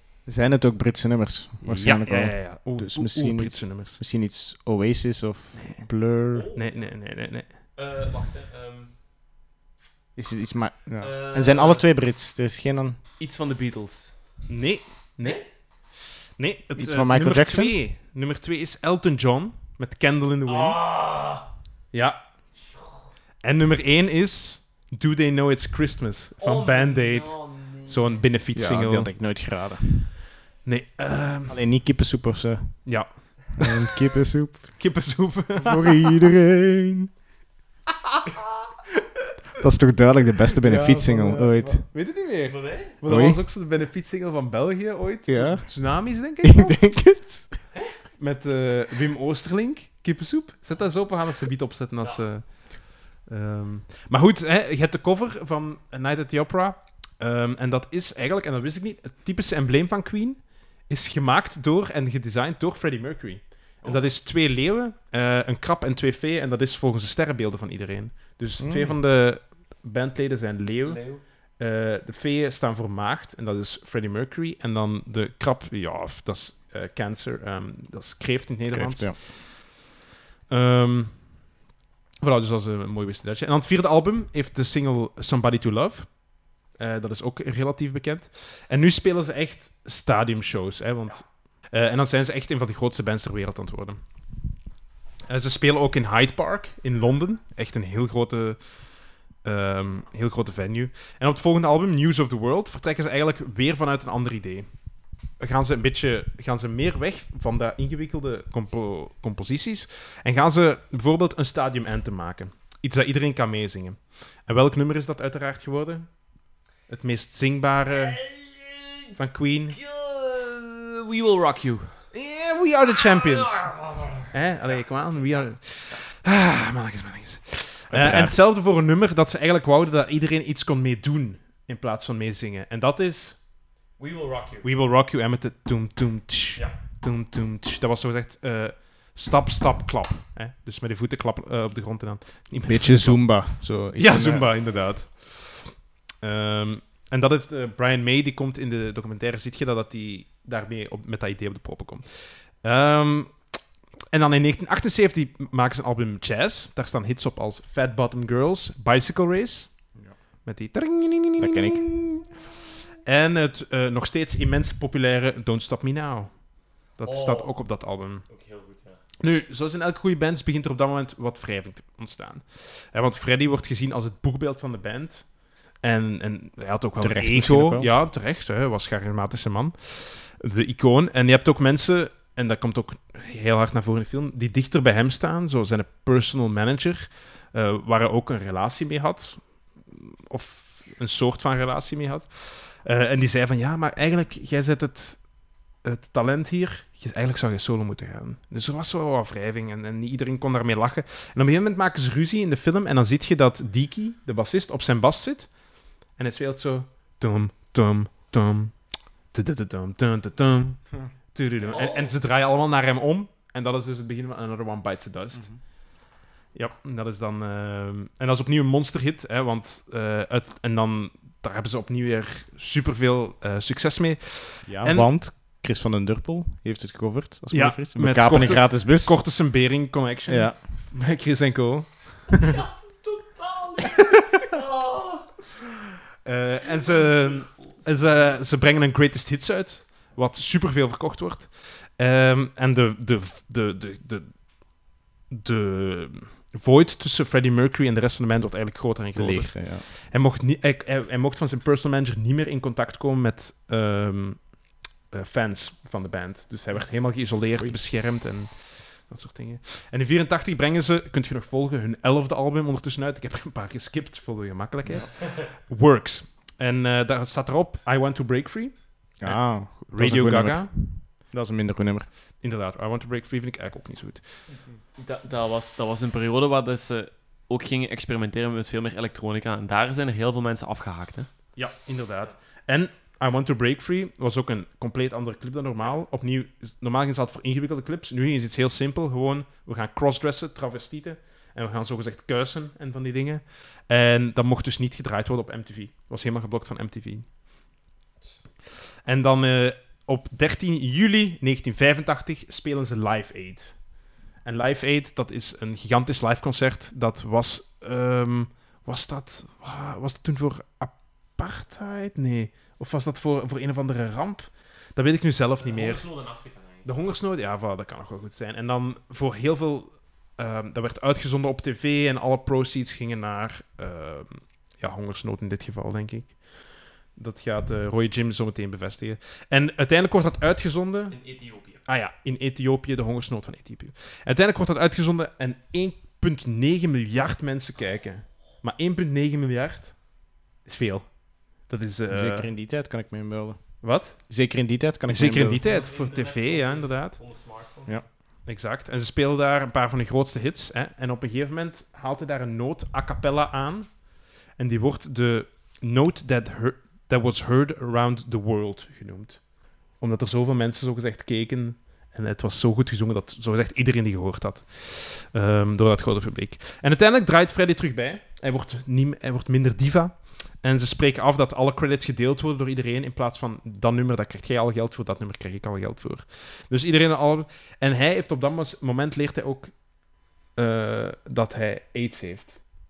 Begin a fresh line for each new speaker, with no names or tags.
Zijn het ook Britse nummers? Waarschijnlijk
ja,
wel.
ja, ja, ja.
Dus misschien.
Britse nummers.
Misschien iets Oasis of Blur.
Nee, nee, nee, nee. nee.
Eh, wacht, hè. ehm,
Is het iets maar... Ja.
eh,
En zijn alle twee Brits? Er is geen...
Iets van de Beatles.
Nee, nee. Nee, het,
Iets
eh,
van Michael
nummer
Jackson?
Twee, nummer twee is Elton John met Candle in the Wind.
Ah.
Ja. En nummer één is Do They Know It's Christmas van
Oh,
Band-Aid.
oh, nee.
Zo'n
Ja,
benefietsingle.
die had ik nooit geraden.
Nee, ehm,
Alleen niet kippensoep of zo.
ja.
En kippensoep
Kippensoep.
voor iedereen. Dat is toch duidelijk de beste benefietsingle ooit.
Weet het niet meer. Maar dat
Oei.
was ook zo'n benefietsingle van België ooit.
Ja.
Tsunamis, denk ik.
Ik denk het.
Met eh, Wim Oosterlink, kippensoep. Zet dat eens op, we gaan het zo opzetten als... eh, ehm. Maar goed, hè, je hebt de cover van A Night at the Opera. Ehm, en dat is eigenlijk, en dat wist ik niet, het typische embleem van Queen is gemaakt door en gedesigned door Freddie Mercury. En dat is twee leeuwen, eh, een krab en twee feeën. En dat is volgens de sterrenbeelden van iedereen. Dus
Mm.
twee van de bandleden zijn leeuw.
Leeuw.
Eh, de feeën staan voor maagd, en dat is Freddie Mercury. En dan de krab, ja, dat is eh, cancer, ehm, dat is kreeft in het Nederlands.
Ja.
Ehm voilà, dus dat is een mooi wisterdetje. En dan het vierde album heeft de single Somebody to Love. Eh, dat is ook relatief bekend. En nu spelen ze echt stadiumshows, hè, want... eh, en dan zijn ze echt een van de grootste bands ter wereld aan het worden. Eh, ze spelen ook in Hyde Park in Londen. Echt een heel grote, ehm, heel grote venue. En op het volgende album, News of the World, vertrekken ze eigenlijk weer vanuit een ander idee. Gaan ze een beetje gaan ze meer weg van de ingewikkelde compo- composities en gaan ze bijvoorbeeld een stadium anthem maken. Iets dat iedereen kan meezingen. En welk nummer is dat uiteraard geworden? Het meest zingbare van Queen.
We will rock you.
Yeah, we are the champions. Hè? Allee, kom aan. We are... Ah, mannetjes, mannetjes. En hetzelfde voor een nummer dat ze eigenlijk wouden dat iedereen iets kon meedoen in plaats van meezingen. En dat is
We will rock you.
We Will Rock You en met de toem toem tsch,
Ja.
toem toem tsch. Dat was zo gezegd eh, stap, stap, klap. Hè? Dus met de voeten klap eh, op de grond en dan... niet
Beetje Zumba. Zo,
ja,
in,
Zumba, inderdaad. Ehm, en dat heeft eh, Brian May, die komt in de documentaire, ziet je dat, dat hij daarmee op, met dat idee op de proppen komt. Ehm, en dan in 1978 maken ze een album Jazz. Daar staan hits op als Fat Bottom Girls, Bicycle Race.
Ja.
Met die...
Dat ken ik.
En het eh, nog steeds immens populaire Don't Stop Me Now. Dat
Oh.
staat ook op dat album.
Ook heel goed, ja.
Nu, zoals in elke goede band begint er op dat moment wat wrijving te ontstaan. Hè, want Freddy wordt gezien als het boegbeeld van de band. En, en hij had ook wel
Terecht
een ego.
wel.
Ja, terecht. Hij was een charismatische man. De icoon. En je hebt ook mensen en dat komt ook heel hard naar voren in de film, die dichter bij hem staan, zo zijn personal manager, eh, waar hij ook een relatie mee had, of een soort van relatie mee had. Eh, en die zei van, ja, maar eigenlijk, jij zet het, het talent hier, je, eigenlijk zou je solo moeten gaan. Dus er was zo wat wrijving en, en iedereen kon daarmee lachen. En op een gegeven moment maken ze ruzie in de film en dan zie je dat Diki, de bassist, op zijn bas zit en het speelt zo... Tom, tom, tom, tudududum, tum, tum, tum, tududum. En, en ze draaien allemaal naar hem om. En dat is dus het begin van Another One Bites the Dust. Ja, dat is dan... ehm, en dat is opnieuw een monsterhit, hè, want... eh, uit, en dan... Daar hebben ze opnieuw weer superveel eh succes mee.
Ja,
En-
want Chris van den Durpel heeft het gecoverd, als ik
Ja,
me
met
Met kapen een
korte-
gratis bus.
Korte Bering Connection.
Ja.
Bij Chris en Co.
Totaal
Eh, en ze, en ze, ze brengen een greatest hits uit, wat superveel verkocht wordt. Ehm, en de, de, de, de, de, de void tussen Freddie Mercury en de rest van de band wordt eigenlijk groter en groter.
leegte, ja.
Hij mocht, niet, hij, hij, hij mocht van zijn personal manager niet meer in contact komen met ehm, eh, fans van de band. Dus hij werd helemaal geïsoleerd,
Oei.
beschermd en dat soort dingen. En in 84 brengen ze, kunt je nog volgen, hun elfde album ondertussen uit. Ik heb er een paar geskipt voor de gemakkelijkheid. Works. En eh, daar staat erop I Want to Break Free.
Ah,
Radio Gaga.
nummer. Dat is een minder goed nummer.
Inderdaad, I Want to Break Free vind ik eigenlijk ook niet zo goed.
Dat, dat, was, dat was een periode waar dat ze ook gingen experimenteren met veel meer elektronica. En daar zijn er heel veel mensen afgehaakt. Hè?
Ja, inderdaad. En I Want to Break Free was ook een compleet andere clip dan normaal. Opnieuw, normaal ging ze altijd voor ingewikkelde clips. Nu is iets heel simpel. Gewoon, we gaan crossdressen, travestieten. En we gaan zogezegd kuisen en van die dingen. En dat mocht dus niet gedraaid worden op MTV. was helemaal geblokt van MTV. En dan eh, op 13 juli 1985 spelen ze Live Aid. En Live Aid, dat is een gigantisch live concert. Dat was... ehm, was dat... Was dat toen voor apartheid? Nee. Of was dat voor, voor een of andere ramp? Dat weet ik nu zelf niet meer. De hongersnood? Ja, voilà, dat kan nog wel goed zijn. En dan voor heel veel... ehm, dat werd uitgezonden op tv en alle proceeds gingen naar... ehm, ja, hongersnood in dit geval, denk ik. Dat gaat eh, Roy Jim zo meteen bevestigen. En uiteindelijk wordt dat uitgezonden...
In Ethiopië.
Ah ja, in Ethiopië, de hongersnood van Ethiopië. Uiteindelijk wordt dat uitgezonden en 1,9 miljard mensen kijken. Maar 1,9 miljard is veel. Dat is... eh,
Zeker in die tijd kan ik me inbeelden.
Wat?
Zeker in die tijd kan ik me
Zeker in die tijd, voor tv, ja, inderdaad.
Zonder smartphone.
Exact. En ze spelen daar een paar van de grootste hits. Hè? En op een gegeven moment haalt hij daar een noot a cappella aan. En die wordt de note that, heard- that was heard around the world genoemd. Omdat er zoveel mensen zogezegd keken. En het was zo goed gezongen dat zogezegd iedereen die gehoord had. Ehm, door dat grote publiek. En uiteindelijk draait Freddy terug bij. Hij wordt, niet, hij wordt minder diva. En ze spreken af dat alle credits gedeeld worden door iedereen. In plaats van dat nummer, daar krijg jij al geld voor. Dat nummer krijg ik al geld voor. Dus iedereen al. En hij heeft op dat moment leert hij ook eh, dat hij AIDS heeft.